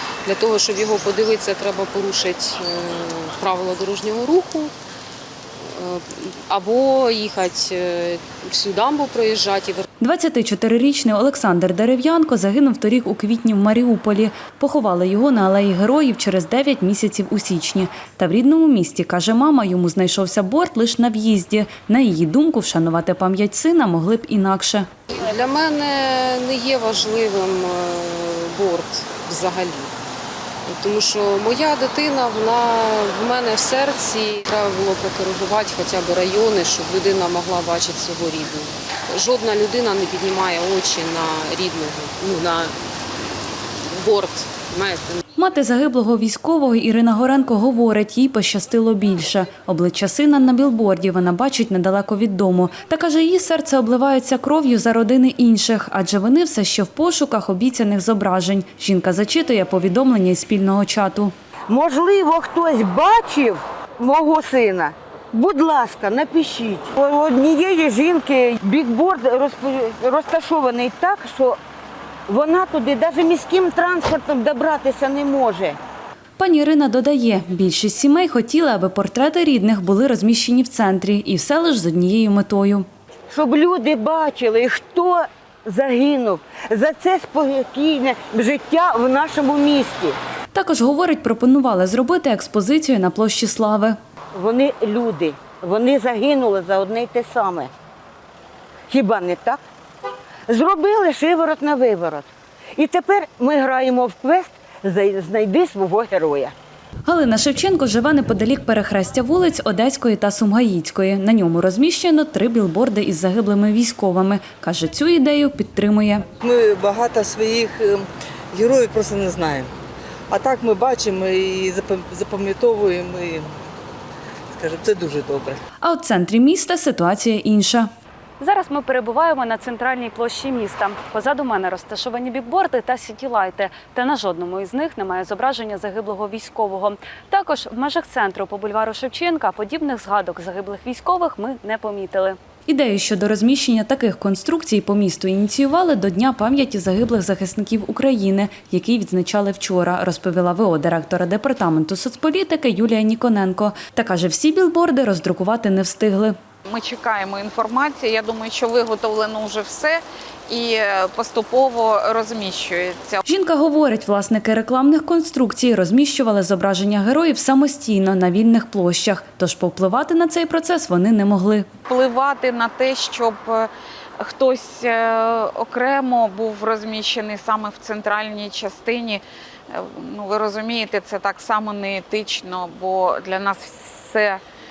Для того, щоб його подивитися, треба порушити е, правила дорожнього руху або їхати е, всю дамбу проїжджати. 24-річний Олександр Дерев'янко загинув торік у квітні в Маріуполі. Поховали його на алеї героїв через 9 місяців у січні. Та в рідному місті, каже мама, йому знайшовся борт лише на в'їзді. На її думку, вшанувати пам'ять сина могли б інакше. Для мене не є важливим е, борт взагалі. Тому що моя дитина, вона в мене в серці. Треба було прокоригувати хоча б райони, щоб людина могла бачити свого рідного. Жодна людина не піднімає очі на рідного, ну на борт. Знаєте. Мати загиблого військового Ірина Горенко говорить, їй пощастило більше. Обличчя сина на білборді вона бачить недалеко від дому. Та каже, її серце обливається кров'ю за родини інших, адже вони все ще в пошуках обіцяних зображень. Жінка зачитує повідомлення із спільного чату. Можливо, хтось бачив мого сина. Будь ласка, напишіть. У однієї жінки бікборд розташований так, що вона туди навіть міським транспортом добратися не може. Пані Ірина додає, більшість сімей хотіли, аби портрети рідних були розміщені в центрі, і все лише з однією метою. Щоб люди бачили, хто загинув за це спокійне життя в нашому місті. Також говорить, пропонували зробити експозицію на площі Слави. Вони люди, вони загинули за одне й те саме. Хіба не так? Зробили шиворот на виворот. І тепер ми граємо в квест «Зай- Знайди свого героя. Галина Шевченко живе неподалік перехрестя вулиць Одеської та Сумгаїцької. На ньому розміщено три білборди із загиблими військовими. Каже, цю ідею підтримує. Ми багато своїх е, героїв просто не знаємо. А так ми бачимо і запам- запам'ятовуємо, і скажімо, це дуже добре. А у центрі міста ситуація інша. Зараз ми перебуваємо на центральній площі міста. Позаду мене розташовані бікборди та сітілайти. Та на жодному із них немає зображення загиблого військового. Також в межах центру по бульвару Шевченка подібних згадок загиблих військових ми не помітили. Ідею щодо розміщення таких конструкцій по місту ініціювали до Дня пам'яті загиблих захисників України, який відзначали вчора, розповіла ВО директора департаменту соцполітики Юлія Ніконенко. Та каже, всі білборди роздрукувати не встигли. Ми чекаємо інформації. Я думаю, що виготовлено вже все і е, поступово розміщується. Жінка говорить, власники рекламних конструкцій розміщували зображення героїв самостійно на вільних площах, тож повпливати на цей процес вони не могли. Впливати на те, щоб е, хтось е, окремо був розміщений саме в центральній частині. Ну ви розумієте, це так само неетично, бо для нас все.